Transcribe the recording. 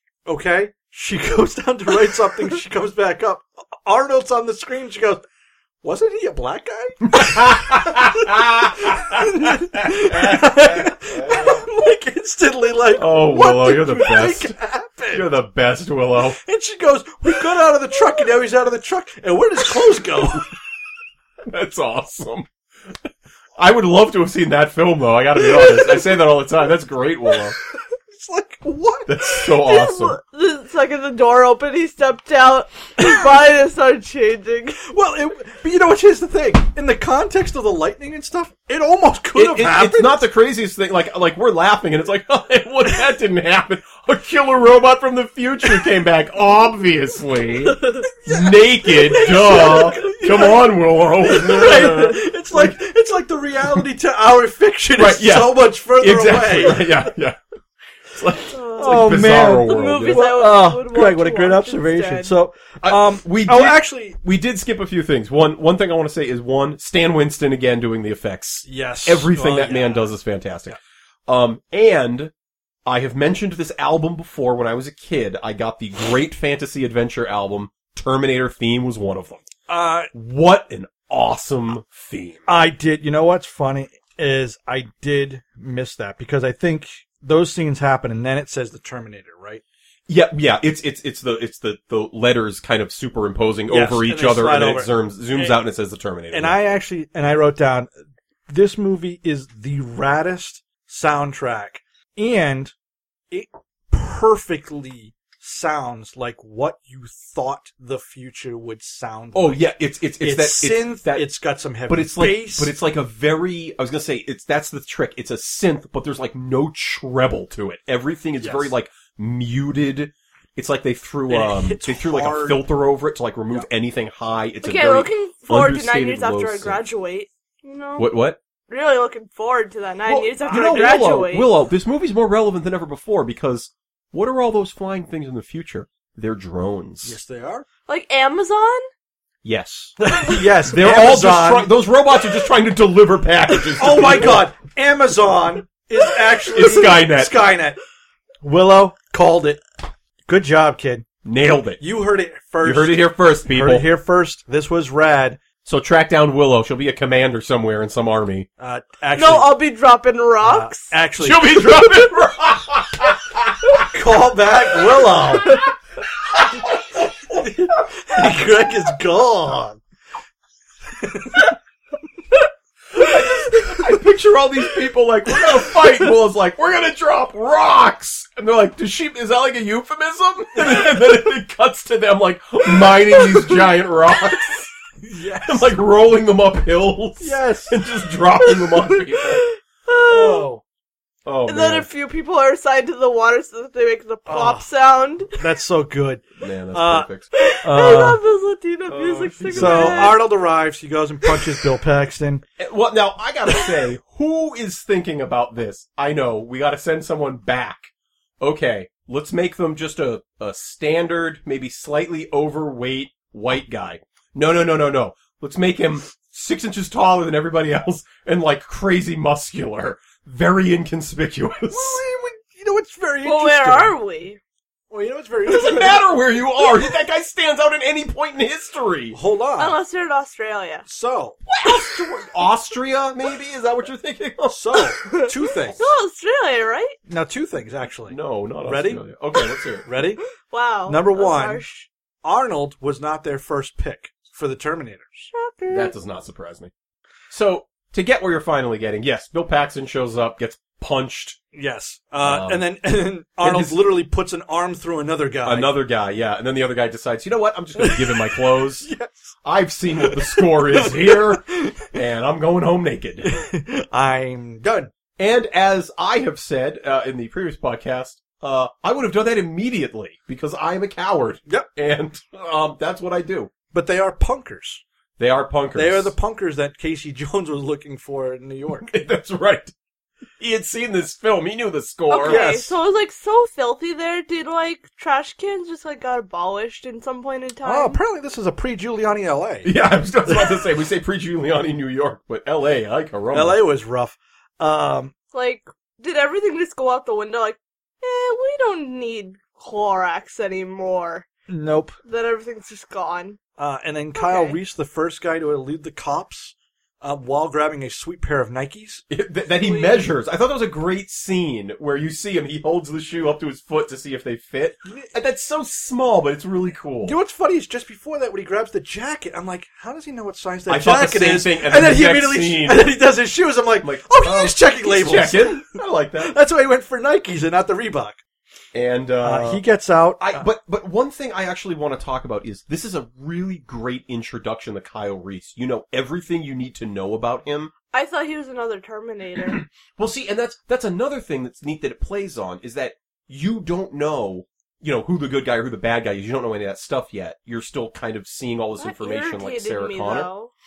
Okay. She goes down to write something. She comes back up. Arnold's on the screen. She goes, wasn't he a black guy? I'm like instantly like, Oh, what Willow, did you're the you best. think happened? You're the best, Willow. And she goes, we got out of the truck and now he's out of the truck. And where does clothes go? That's awesome. I would love to have seen that film, though. I got to be honest. I say that all the time. That's great, Willow. It's like, what? That's so awesome. The second the door opened, he stepped out. His body just started changing. Well, it, but you know what? Here's the thing. In the context of the lightning and stuff, it almost could It- have it- happened. it's not the craziest thing. Like, like we're laughing, and it's like, oh, what? That didn't happen. A killer robot from the future came back, obviously, naked. Duh. Come on, Willow. It's like it's like the reality to our fiction Right, is yeah. so much further Exactly. away. right, Yeah, yeah. It's like, Oh, bizarre man. The world. movies yeah. I would, Oh, would want Greg, what to a great watch observation. instead. So, I- um, we oh, did- actually, we did skip a few things. One, one thing I want to say is one, Stan Winston again doing the effects. yes, Everything Well, that man Oh, yeah. does is fantastic. Um, and I have mentioned this album before when I was a kid. I got the Great Fantasy Adventure album. Terminator theme was one of them. Uh, What an awesome theme. Uh, I did. You know what's funny is I did miss that because I think those scenes happen and then it says the Terminator, right? Yeah, yeah, it's, it's, it's the, it's the, the letters kind of superimposing Yes, over and each they other slide and then over. it zooms, zooms And- out and it says the Terminator. And I actually and I wrote down this movie is the raddest soundtrack and it perfectly sounds like what you thought the future would sound Oh like. yeah, it's, it's, it's, It's, that, synth, it's that, it's got some heavy but it's bass. like but it's like a very I was gonna say it's that's the trick. It's a synth, but there's like no treble to it. Everything is Yes. very like muted. It's like they threw And it um hits they threw like a hard. filter over it to like remove anything high. It's Okay, a very looking forward to nine understated years low after I synth. graduate. You know, what what really looking forward to that nine Well, years after you know, I graduate. Willow, Willow, this movie's more relevant than ever before because what are all those flying things in the future? They're drones. yes they are. Like Amazon. Yes. yes, They're all just Amazon- try- those robots are just trying to deliver packages. to Oh my people. god, Amazon is actually It's Skynet. Skynet. Willow called it. Good job, kid. Nailed it. You heard it first. You heard it here first, people. Heard it here first. This was rad. So track down Willow. She'll be a commander somewhere in some army. Uh, actually, No, I'll be dropping uh, rocks. actually, She'll be dropping rocks. call back Willow. Greg is gone. I picture all these people like we're gonna fight. Willow's like we're gonna drop rocks, and they're like, "Does she? Is that like a euphemism?" And then it cuts to them like mining these giant rocks and Yes. like rolling them up hills Yes. and just dropping them on people. Oh, Oh and then man, a few people are assigned to the water so that they make the plop Oh. sound. that's so good. man, that's Uh, perfect. I Uh, love this Latino oh, music. she's- singing so back. Arnold arrives. He goes and punches Bill Paxton. Eh, Well, now I gotta say, who is thinking about this? I know we gotta send someone back. Okay, let's make them just a a standard, maybe slightly overweight white guy. No, no, no, no, no. Let's make him six inches taller than everybody else and like crazy muscular, very inconspicuous. You know what's very well, where are we? Well, you know what's very It doesn't matter where you are. That guy stands out at any point in history. Hold on. Unless you're in Australia. So, Austria, maybe? Is that what you're thinking? of? so two things. No, Oh, Australia, right? Now, two things actually. No, not Ready? Australia. Okay, let's hear it. Ready? Wow. Number that was one. harsh. Arnold was not their first pick for the Terminator. Shocker. That does not surprise me. So, to get where you're finally getting, yes, Bill Paxton shows up, gets punched. Yes. Uh, Um, and then and then Arnold his- literally puts an arm through another guy. Another guy, yeah, and then the other guy decides, you know what, I'm just gonna give him my clothes. Yes. I've seen what the score is here, and I'm going home naked. I'm done. And as I have said uh, in the previous podcast, uh, I would have done that immediately because I am a coward. Yep. And um, that's what I do. But they are punkers. They are punkers. They are the punkers that Casey Jones was looking for in New York. that's right. He had seen this film. He knew the score. Okay, Yes. so it was like so filthy there. Did like trash cans just like got abolished in some point in time? oh, apparently this is a pre-Giuliani LA. Yeah, I was just about to say we say pre-Giuliani New York, but L.A. I Corona. LA was rough. Um, like, did everything just go out the window? Like, eh, we don't need Clorox anymore. nope. Then everything's just gone. Uh, and then Kyle Okay. Reese, the first guy to elude the cops uh, while grabbing a sweet pair of Nikes. that, that he measures. I thought that was a great scene where you see him. He holds the shoe up to his foot to see if they fit. And that's so small, but it's really cool. You know what's funny is just before that, when he grabs the jacket, I'm like, how does he know what size that I thought the jacket same is? thing, and and, then then the he next immediately, scene- and then he does his shoes. I'm like, I'm like, oh, oh, he's checking He's labels. checking. I like that. That's why he went for Nikes and not the Reebok. And uh, Uh, he gets out. I, uh, but but one thing I actually want to talk about is this is a really great introduction to Kyle Reese. You know everything you need to know about him. I thought he was another Terminator. Well, see, and that's that's another thing that's neat that it plays on is that you don't know, you know, who the good guy or who the bad guy is. You don't know any of that stuff yet. You're still kind of seeing all this That information like irritated Sarah me, Connor. though.